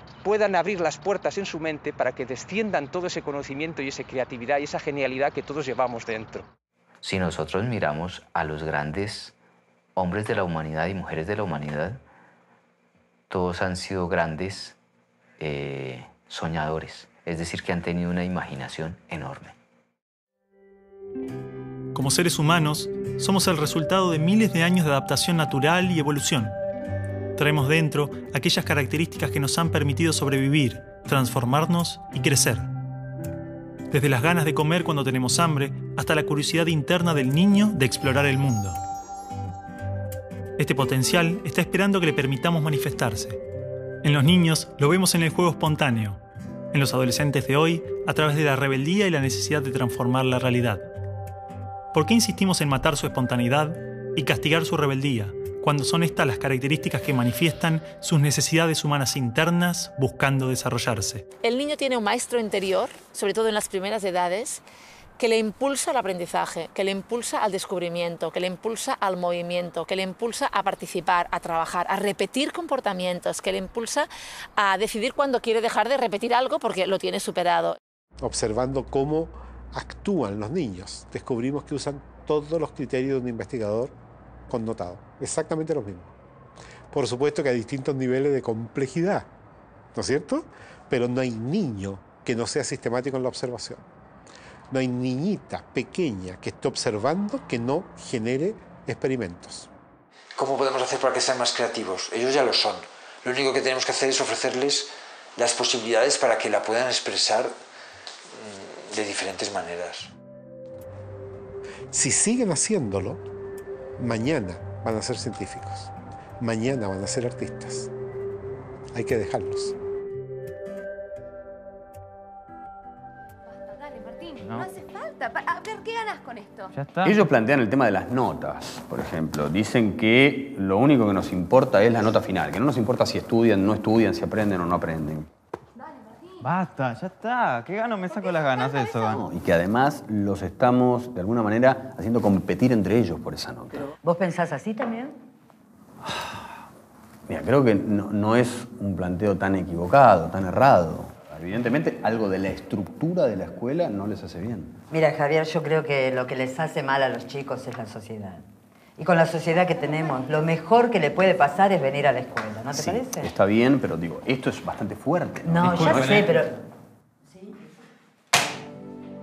puedan abrir las puertas en su mente para que desciendan todo ese conocimiento y esa creatividad y esa genialidad que todos llevamos dentro. Si nosotros miramos a los grandes hombres de la humanidad y mujeres de la humanidad, todos han sido grandes eh, soñadores, es decir, que han tenido una imaginación enorme. Como seres humanos, somos el resultado de miles de años de adaptación natural y evolución. Traemos dentro aquellas características que nos han permitido sobrevivir, transformarnos y crecer. Desde las ganas de comer cuando tenemos hambre hasta la curiosidad interna del niño de explorar el mundo. Este potencial está esperando que le permitamos manifestarse. En los niños lo vemos en el juego espontáneo, en los adolescentes de hoy a través de la rebeldía y la necesidad de transformar la realidad. ¿Por qué insistimos en matar su espontaneidad y castigar su rebeldía, cuando son estas las características que manifiestan sus necesidades humanas internas buscando desarrollarse? El niño tiene un maestro interior, sobre todo en las primeras edades, que le impulsa al aprendizaje, que le impulsa al descubrimiento, que le impulsa al movimiento, que le impulsa a participar, a trabajar, a repetir comportamientos, que le impulsa a decidir cuándo quiere dejar de repetir algo porque lo tiene superado. Observando cómo actúan los niños. Descubrimos que usan todos los criterios de un investigador connotado, exactamente los mismos. Por supuesto que hay distintos niveles de complejidad, ¿no es cierto? Pero no hay niño que no sea sistemático en la observación. No hay niñita pequeña que esté observando que no genere experimentos. ¿Cómo podemos hacer para que sean más creativos? Ellos ya lo son. Lo único que tenemos que hacer es ofrecerles las posibilidades para que la puedan expresar de diferentes maneras. Si siguen haciéndolo, mañana van a ser científicos, mañana van a ser artistas. Hay que dejarlos. Dale, Martín, no, hace falta. A ver, ¿qué ganas con esto? Ellos plantean el tema de las notas, por ejemplo. Dicen que lo único que nos importa es la nota final, que no nos importa si estudian, no estudian, si aprenden o no aprenden. Basta, ya está. ¿Qué gano me saco las ganas de eso? No, y que además los estamos, de alguna manera, haciendo competir entre ellos por esa nota. ¿Vos pensás así también? Mira, creo que no, no es un planteo tan equivocado, tan errado. Evidentemente, algo de la estructura de la escuela no les hace bien. Mira, Javier, yo creo que lo que les hace mal a los chicos es la sociedad. Y con la sociedad que tenemos, lo mejor que le puede pasar es venir a la escuela, ¿no te Sí, parece? Está bien, pero digo, esto es bastante fuerte. No, ya Disculpe. sé, pero